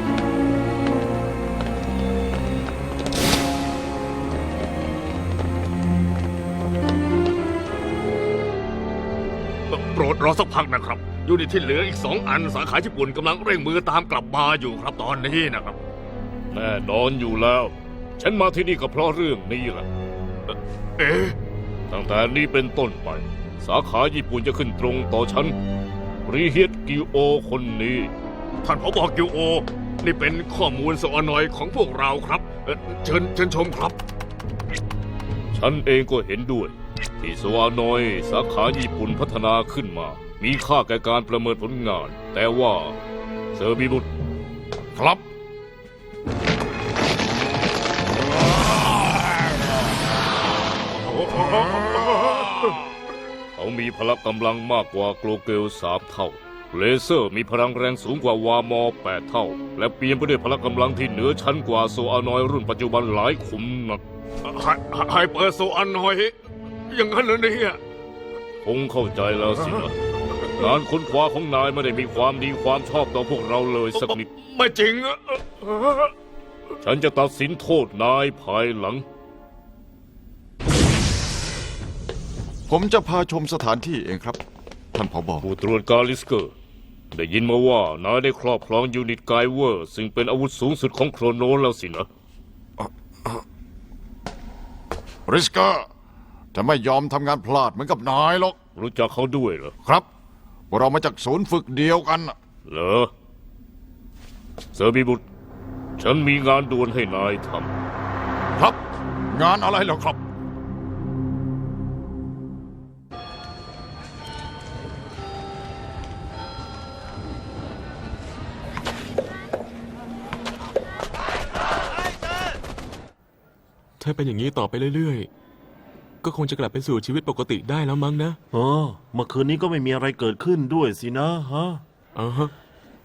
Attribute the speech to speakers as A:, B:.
A: โปรดรอสักพักนะครับ ยูนิตที่เหลืออีกสองอันสาขาญี่ปุ่นกำลังเร่งมือตามกลับมาอยู่ครับตอนนี้นะครับ
B: แน่นอนอยู่แล้ว ฉันมาที่นี่ก็เพราะเรื่องนี้แหละ
A: เอ๊ะ
B: ตั้งแต่นี้เป็นต้นไป สาขาญี่ปุ่นจะขึ้นตรงต่อฉัน รีเฮียตกิโอคนนี้
A: ท่านผบกิวโอ นี่เป็นข้อมูลสอนอยของพวกเราครับเอ่อเชิญเชิญชมครับ
B: ฉันเองก็เห็นด้วย ที่สวานอยสาขาญี่ปุ่นพัฒนาขึ้นมา มีค่าแก่การประเมินผลงาน แต่ว่าเซอร์บิบุตร
A: ครับ
B: เขามีพละกำลังมากกว่าโกลเกลสามเท่า เลเซอร์มีพลังแรงสูงกว่าวามอแปดเท่า และเปลี่ยนไปด้วยพละกำลังที่เหนือชั้นกว่าโซอานอยรุ่นปัจจุบันหลายขุมนัก
A: ไฮไฮเปอร์โซอันอย อย่างนั้นเหรอเนี่ย
B: คงเข้าใจแล้วสินะงานค้นคว้าของนายไม่ได้มีความดีความชอบต่อพวกเราเลยสักนิด
A: ไม่จริงอะ
B: ฉันจะตัดสินโทษนายภายหลัง
C: ผมจะพาชมสถานที่เองครับ ท่านผอบอ
B: ผู้ตรวจการลิสเกอร์ ได้ยินมาว่านายได้ครอบครองยูนิตไกเวอร์ ซึ่งเป็นอาวุธสูงสุดของโครโนนแล้วสินะ
C: ริสเกอร์ จะไม่ยอมทำงานพลาดเหมือนกับนายหรอก
B: รู้จักเขาด้วยเหรอ
C: ครับพวกเรามาจากศูนย์ฝึกเดียวกันน่ะ
B: เหรอเซอร์บีบุตร ฉันมีงานด่วนให้นายท
C: ครับ งานอะไรเหรอครับ
D: ถ้าเป็นอย่างนี้ต่อไปเรื่อยๆ ก็คงจะกลับไปสู่ชีวิตปกติได้แล้วมั้งนะ
E: เออเมื่อคืนนี้ก็ไม่มีอะไรเกิดขึ้นด้วยสินะฮะ
D: อ่าฮะ